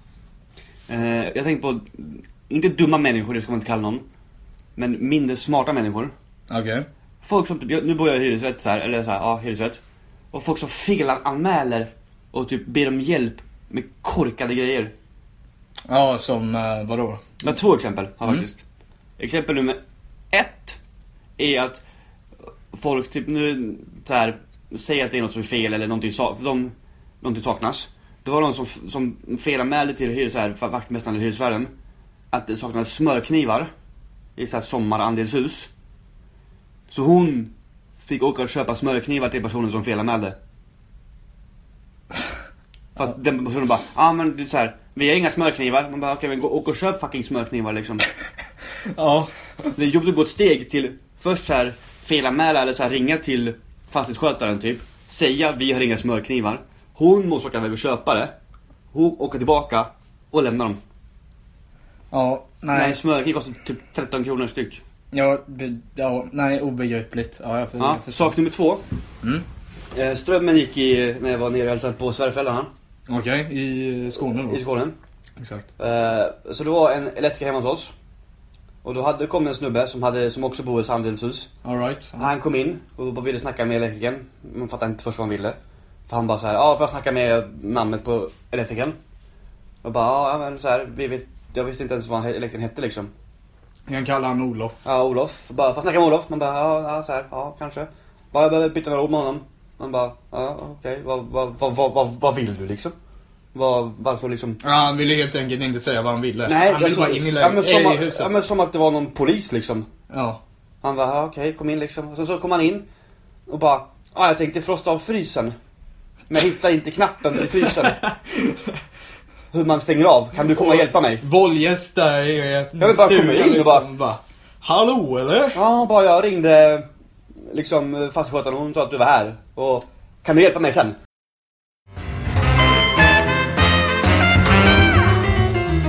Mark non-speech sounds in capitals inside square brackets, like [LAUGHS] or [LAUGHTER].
Eh, jag har tänkt på, inte dumma människor, det ska man inte kalla någon. Men mindre smarta människor. Okej. Folk som typ, jag- nu bor jag i hyresrätt så här, eller så här, ja hyresrätt. Och folk som felanmäler och typ ber om hjälp med korkade grejer. Ja, som eh, vadå? Jag har två exempel har jag faktiskt. Exempel nummer ett är att folk typ nu så här, säger att det är något som är fel eller någonting, sa- för de, någonting saknas. Det var någon som, som felanmälde till hyres, så här, för vaktmästaren eller hyresvärden att det saknades smörknivar i så här sommarandelshus. Så hon fick åka och köpa smörknivar till personen som felanmälde. För att den personen bara, ja ah, men det är så här, vi har inga smörknivar. Man bara, okej men gå, åk och köp fucking smörknivar liksom. Ja. Det är jobbigt att gå ett steg till, först så här felanmäla eller så här ringa till fastighetsskötaren typ. Säga, vi har inga smörknivar. Hon måste åka iväg och köpa det. Hon åker tillbaka och lämnar dem. Ja, Nej. nej. Men smörkniv kostar typ 13 kronor styck. Ja, be, ja, nej, obegripligt. Ja, jag för, Ja, jag förstår. sak nummer två. Mm. Eh, Strömmen gick i, när jag var nere och hälsade på Sverigeföräldrarna Okej, i Skåne då? i Skåne. Exakt. Eh, Så det var en elektriker hemma hos oss. Och då hade, det kom en snubbe som, hade, som också bor i ett handelshus. Alright. Han kom in och bara ville snacka med elektrikern. Man fattade inte först vad han ville. För han bara så här, ja får jag snacka med namnet på elektrikern? Och bara, ja men så här, vi vet, jag visste inte ens vad han- elektrikern hette liksom. Jag kan kalla han Olof. Ja, Olof. Bara, får jag snacka med Olof? Man bara, ja, ja så här, ja kanske. Bara, jag behöver byta några ord med honom. Man bara, ja okej, vad, vad, vad, vad, vad, vad vill du liksom? Vad, varför liksom? Ja, han ville helt enkelt inte säga vad han ville. Nej, han ville alltså, bara in i, ja, men lägen- som, eller i att- ja, huset. men som att det var någon polis liksom. Ja. Han bara, ja, okej, kom in liksom. Och sen så kom han in och bara, ja jag tänkte frosta av frysen. Men jag hittar inte knappen till frysen. [LAUGHS] Hur man stänger av. Kan du komma och hjälpa mig? Voljest där i eh, bara komma stugan in och bara- Hallå eller? Ja, han bara, jag ringde liksom fastighetsskötaren och hon sa att du var här. Och kan du hjälpa mig sen? Alltså,